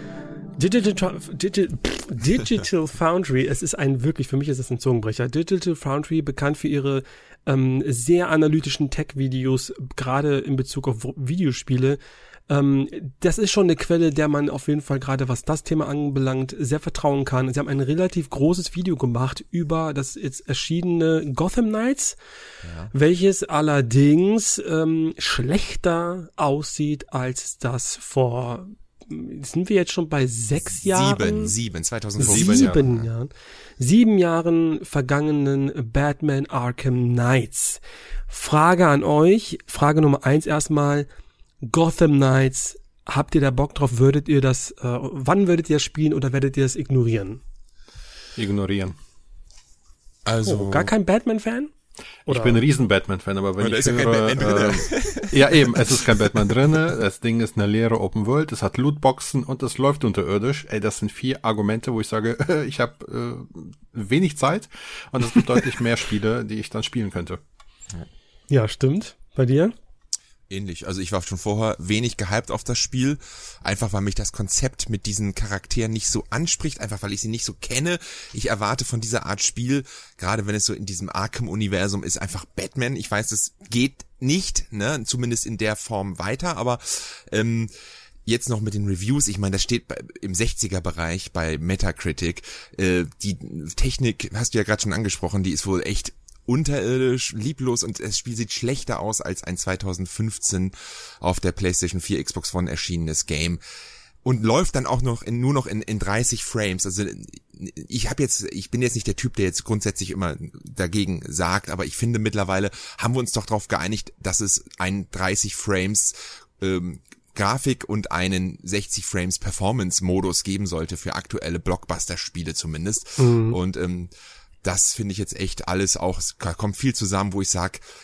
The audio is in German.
Digital, Digital, Digital Foundry, es ist ein wirklich, für mich ist es ein Zungenbrecher. Digital Foundry, bekannt für ihre ähm, sehr analytischen Tech-Videos, gerade in Bezug auf Videospiele, ähm, das ist schon eine Quelle, der man auf jeden Fall gerade was das Thema anbelangt, sehr vertrauen kann. Sie haben ein relativ großes Video gemacht über das jetzt erschienene Gotham Knights, ja. welches allerdings ähm, schlechter aussieht als das vor sind wir jetzt schon bei sechs Jahren? Sieben, sieben, 2007. Sieben Jahren. Sieben Jahren vergangenen Batman Arkham Knights. Frage an euch, Frage Nummer eins erstmal, Gotham Knights, habt ihr da Bock drauf? Würdet ihr das, äh, wann würdet ihr spielen oder werdet ihr das ignorieren? Ignorieren. Also. Oh, gar kein Batman-Fan? Ich bin ein riesen Batman-Fan, aber wenn aber ich ist höre, ja, kein Batman äh, ja eben, es ist kein Batman drinne, das Ding ist eine leere Open World, es hat Lootboxen und es läuft unterirdisch. Ey, das sind vier Argumente, wo ich sage, ich habe äh, wenig Zeit und es gibt deutlich mehr Spiele, die ich dann spielen könnte. Ja, stimmt. Bei dir? Ähnlich. Also ich war schon vorher wenig gehypt auf das Spiel, einfach weil mich das Konzept mit diesen Charakteren nicht so anspricht, einfach weil ich sie nicht so kenne. Ich erwarte von dieser Art Spiel, gerade wenn es so in diesem Arkham-Universum ist, einfach Batman. Ich weiß, es geht nicht, ne, zumindest in der Form weiter, aber ähm, jetzt noch mit den Reviews, ich meine, das steht im 60er-Bereich bei Metacritic. Äh, die Technik, hast du ja gerade schon angesprochen, die ist wohl echt unterirdisch, lieblos und das Spiel sieht schlechter aus als ein 2015 auf der PlayStation 4 Xbox One erschienenes Game und läuft dann auch noch in, nur noch in, in 30 Frames. Also ich habe jetzt, ich bin jetzt nicht der Typ, der jetzt grundsätzlich immer dagegen sagt, aber ich finde mittlerweile haben wir uns doch darauf geeinigt, dass es ein 30 Frames ähm, Grafik und einen 60 Frames Performance Modus geben sollte für aktuelle Blockbuster Spiele zumindest. Mhm. Und ähm, das finde ich jetzt echt alles auch, es kommt viel zusammen, wo ich sag,